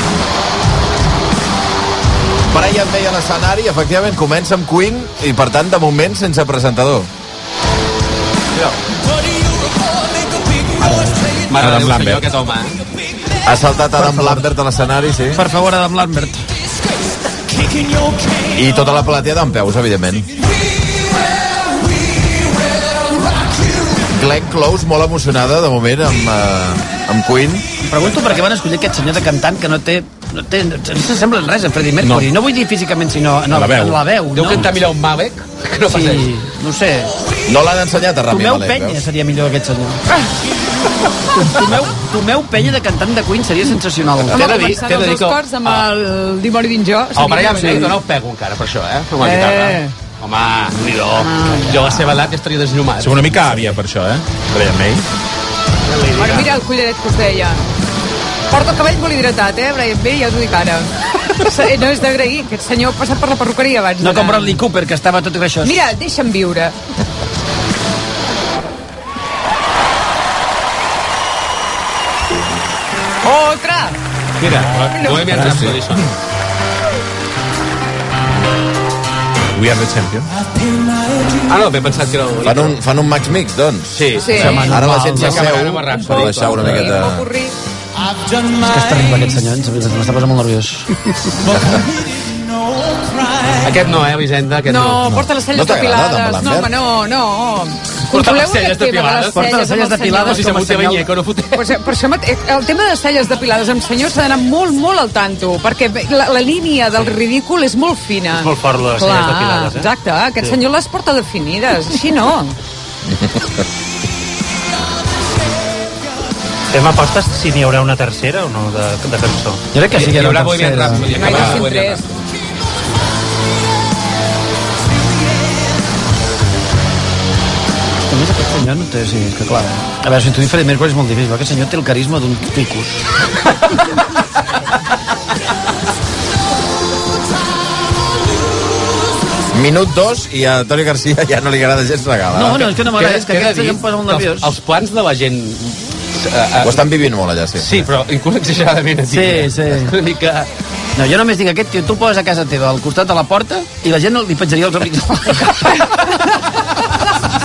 Brian May a l'escenari, efectivament, comença amb Queen i, per tant, de moment, sense presentador. Mare de Adam Déu, senyor, Lambert. aquest home. eh? Ha saltat Adam Lambert a l'escenari, sí. Per favor, Adam Lambert. I tota la platea d'en peus, evidentment. Glenn Close molt emocionada, de moment, amb, eh, amb Queen. Em pregunto per què van escollir aquest senyor de cantant que no té... No, té, no s'assembla en res a Freddie Mercury. No. no vull dir físicament, sinó... No, A la veu. En la veu, Deu no? cantar millor un Malek, que no passa Sí, no ho sé. No l'han ensenyat a Rami Tomeu Malek, Penya veus? seria millor aquest senyor. Tomeu, Tomeu Penya de cantant de Queen seria sensacional. Home, T'he de dir, començant t'he de els dir que... Oscars amb el dimoni d'Injó. El Brian May dona el pego encara per això, eh? Com a Eh. guitarra. Home, déu nhi Ah, Jo a la seva edat ja estaria desnumat. Som una mica àvia per això, eh? Brian May. Bueno, mira el collaret que us deia. Porta el cabell molt hidratat, eh, Brian May, ja us ho dic ara. Se- No és d'agrair, aquest senyor ha passat per la perruqueria abans. No com d'anar. Bradley Cooper, que estava tot greixós. Mira, deixa'm viure. Otra! Mira, Bohemian Rhapsody, això. We are the champions. Ah, no, ben pensat que era un... Fan un, fan un Max Mix, doncs. Sí, Sí. Ara la gent Ja s'asseu acabarem amb Rhapsody. per deixar una miqueta... Popurrí. És eh? que és terrible aquest senyor, eh? ens- ens- m'està posant molt nerviós. Aquest no, eh, Vicenda? Aquest no. No, porta les No celles t'agrada, depilades. Adam No, home, Lambert? no, no. Porta les Controleu aquest celles tema de les depilades. Porta les celles celles amb els depilades. Però senyors. si se com a m'ho senyal. Ñeco, no fotem. Pues, eh, per això mate- el tema de celles depilades amb senyors s'ha d'anar molt, molt al tanto, perquè la, la línia del ridícul és molt fina. És molt fort, les celles depilades, eh? Exacte, aquest sí. senyor les porta definides, així no. Fem apostes si n'hi haurà una tercera o no de, de cançó. Jo crec que sí que Hi era haurà una Bohemian tercera. Rhapsody. No hi acabarà deixin Bohemian tres. Rhapsody. A més, aquest senyor no té... Sí, és que clar... eh. A veure, si tu Freddie Mercury és molt difícil, però aquest senyor té el carisma d'un ticus. Minut dos i a Toni Garcia ja no li agrada gens la gala. No, no, és que no m'agrada, és que Què he de aquest senyor dir? em posa molt Que els- nerviós. Els plans de la gent... eh, Ho estan vivint molt allà, sí. Sí, però inclús exageradament. et Sí, diria. sí. És Una mica... No, jo només dic aquest tio, tu poses a casa teva al costat de la porta i la gent li penjaria els abrics a la